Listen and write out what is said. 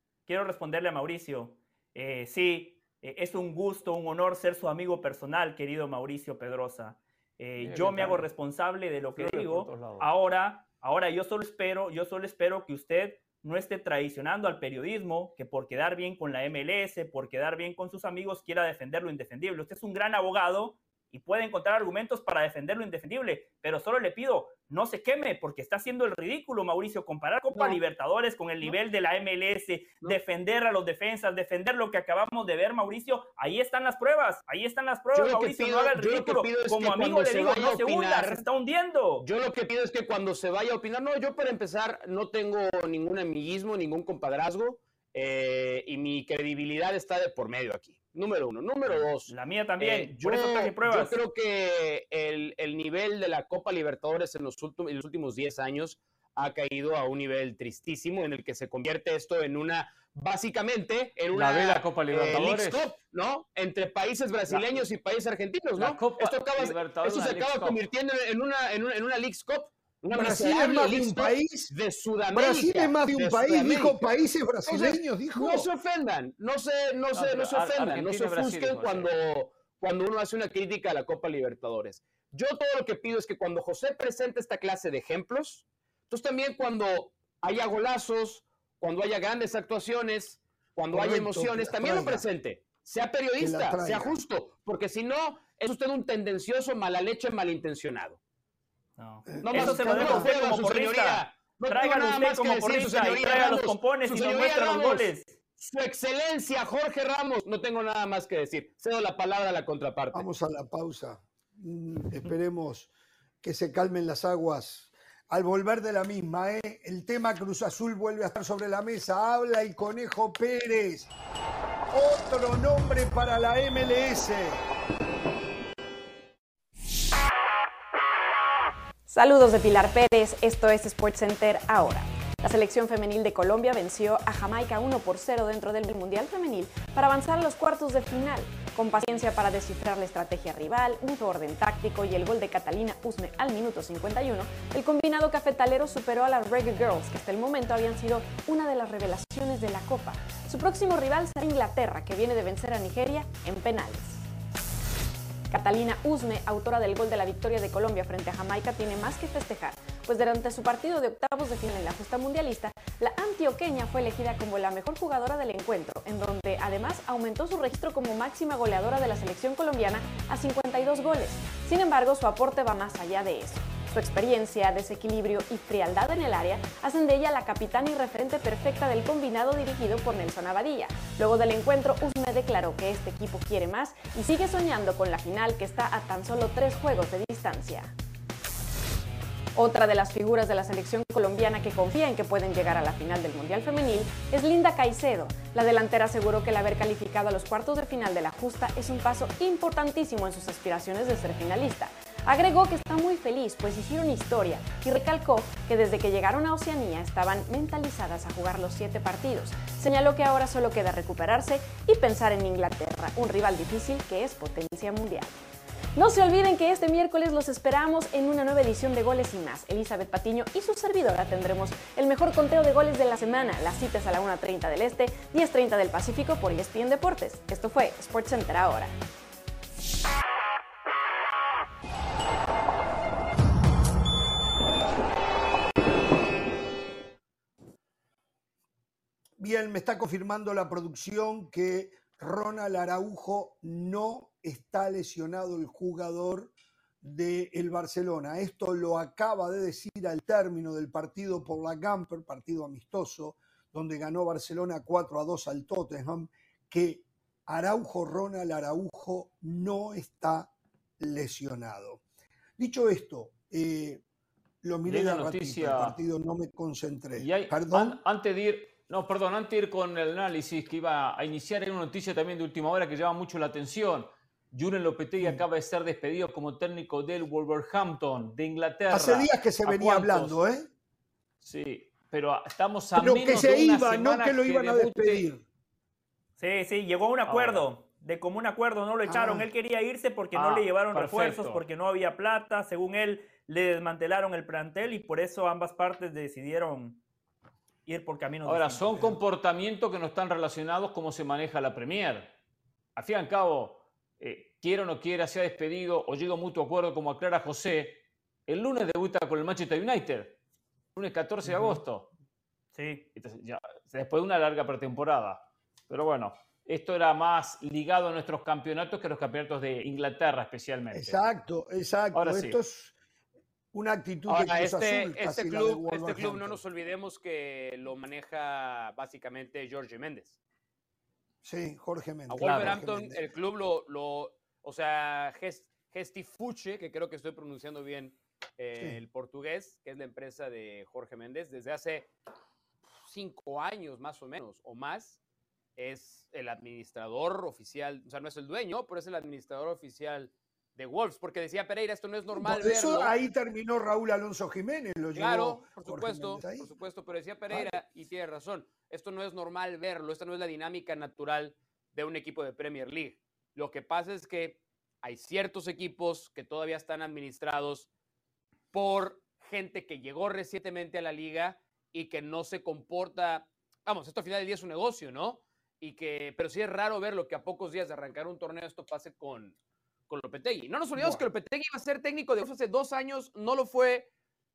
Quiero responderle a Mauricio. Eh, sí, eh, es un gusto, un honor ser su amigo personal, querido Mauricio Pedrosa. Eh, yo me hago responsable de lo que digo. Ahora, ahora yo solo espero, yo solo espero que usted no esté traicionando al periodismo, que por quedar bien con la MLS, por quedar bien con sus amigos, quiera defender lo indefendible. Usted es un gran abogado y puede encontrar argumentos para defender lo indefendible, pero solo le pido, no se queme, porque está haciendo el ridículo, Mauricio, comparar Copa Libertadores con el nivel de la MLS, defender a los defensas, defender lo que acabamos de ver, Mauricio, ahí están las pruebas, ahí están las pruebas, Mauricio, no haga el ridículo, como amigo le digo, no se hunda, se está hundiendo. Yo lo que pido es que cuando se vaya a opinar, no, yo para empezar no tengo ningún amiguismo, ningún compadrazgo, eh, y mi credibilidad está de por medio aquí. Número uno. Número dos. La mía también. Eh, yo, pruebas. Yo creo que el, nivel de la Copa Libertadores en los, últimos, en los últimos 10 años ha caído a un nivel tristísimo en el que se convierte esto en una, básicamente, en una la Copa eh, Libertadores. ¿no? Entre países brasileños y países argentinos, ¿no? esto, acaba, se acaba convirtiendo en una, en una, en una Leagues Cup Brasil es más de un país de Sudamérica. Brasil es más de un país, dijo países brasileños, dijo. No se ofendan, no se, no se, no, se ofendan, no se ofusquen cuando, cuando uno hace una crítica a la Copa Libertadores. Yo todo lo que pido es que cuando José presente esta clase de ejemplos, entonces también cuando haya golazos, cuando haya grandes actuaciones, cuando haya emociones, también lo presente. Sea periodista, sea justo, porque si no, es usted un tendencioso, mala leche, malintencionado. No, no Eso se lo dejo usted como porrista. No Tráigalo usted como porrista y traiga los compones y nos muestra los goles. Su excelencia, Jorge Ramos. No tengo nada más que decir. Cedo la palabra a la contraparte. Vamos a la pausa. Mm, esperemos que se calmen las aguas. Al volver de la misma, ¿eh? el tema Cruz Azul vuelve a estar sobre la mesa. Habla el Conejo Pérez. Otro nombre para la MLS. Saludos de Pilar Pérez, esto es SportsCenter ahora. La selección femenil de Colombia venció a Jamaica 1 por 0 dentro del Mundial Femenil para avanzar a los cuartos de final. Con paciencia para descifrar la estrategia rival, un orden táctico y el gol de Catalina Usme al minuto 51, el combinado cafetalero superó a las Reggae Girls, que hasta el momento habían sido una de las revelaciones de la Copa. Su próximo rival será Inglaterra, que viene de vencer a Nigeria en penales. Catalina Usme, autora del gol de la victoria de Colombia frente a Jamaica, tiene más que festejar, pues durante su partido de octavos de final en la justa mundialista, la antioqueña fue elegida como la mejor jugadora del encuentro, en donde además aumentó su registro como máxima goleadora de la selección colombiana a 52 goles. Sin embargo, su aporte va más allá de eso. Su experiencia, desequilibrio y frialdad en el área hacen de ella la capitana y referente perfecta del combinado dirigido por Nelson Abadilla. Luego del encuentro, Usme declaró que este equipo quiere más y sigue soñando con la final que está a tan solo tres juegos de distancia. Otra de las figuras de la selección colombiana que confía en que pueden llegar a la final del Mundial Femenil es Linda Caicedo. La delantera aseguró que el haber calificado a los cuartos de final de la justa es un paso importantísimo en sus aspiraciones de ser finalista. Agregó que está muy feliz, pues hicieron historia, y recalcó que desde que llegaron a Oceanía estaban mentalizadas a jugar los siete partidos. Señaló que ahora solo queda recuperarse y pensar en Inglaterra, un rival difícil que es potencia mundial. No se olviden que este miércoles los esperamos en una nueva edición de Goles y más. Elizabeth Patiño y su servidora tendremos el mejor conteo de goles de la semana. Las citas a la 1.30 del Este, 10.30 del Pacífico por ESPN Deportes. Esto fue SportsCenter ahora. Bien, me está confirmando la producción que Ronald Araujo no está lesionado el jugador del Barcelona. Esto lo acaba de decir al término del partido por la Gamper, partido amistoso, donde ganó Barcelona 4 a 2 al Tottenham, que Araujo, Ronald Araujo, no está lesionado. Dicho esto, eh, lo miré la noticia. el partido no me concentré. Perdón. antes de ir, no, perdón, antes de ir con el análisis que iba a iniciar, hay una noticia también de última hora que llama mucho la atención. Julen Lopetegui acaba de ser despedido como técnico del Wolverhampton de Inglaterra. Hace días que se venía hablando, ¿eh? Sí, pero estamos a pero que se iba, no que lo iban a despedir. Sí, sí, llegó a un acuerdo. de común acuerdo, no lo echaron. Ah. Él quería irse porque no le ah, llevaron refuerzos, porque no había plata. Según él, le desmantelaron el plantel y por eso ambas partes decidieron ir por caminos Ahora, son comportamientos que no están relacionados cómo se maneja la Premier. Al fin y al cabo, eh, quiera o no quiera, sea despedido o llega a mutuo acuerdo, como aclara José, el lunes debuta con el Manchester United, lunes 14 de agosto. Sí. después de una larga pretemporada. Pero bueno, esto era más ligado a nuestros campeonatos que a los campeonatos de Inglaterra especialmente. Exacto, exacto. Ahora Esto es una actitud de este, este, club, este club no nos olvidemos que lo maneja básicamente Jorge Méndez. Sí, Jorge Méndez. A Wolverhampton, el club lo, lo o sea, Gestifuche, que creo que estoy pronunciando bien eh, el portugués, que es la empresa de Jorge Méndez, desde hace cinco años más o menos, o más, es el administrador oficial, o sea, no es el dueño, pero es el administrador oficial de Wolves, porque decía Pereira, esto no es normal por eso ahí terminó Raúl Alonso Jiménez, lo Claro, por supuesto, por supuesto, pero decía Pereira, y tiene razón, esto no es normal verlo, esta no es la dinámica natural de un equipo de Premier League. Lo que pasa es que hay ciertos equipos que todavía están administrados por gente que llegó recientemente a la liga y que no se comporta, vamos, esto al final del día es un negocio, ¿no? Y que, pero sí es raro verlo que a pocos días de arrancar un torneo esto pase con, con Lopetegui. No nos olvidemos que Lopetegui iba a ser técnico de hace dos años, no lo fue.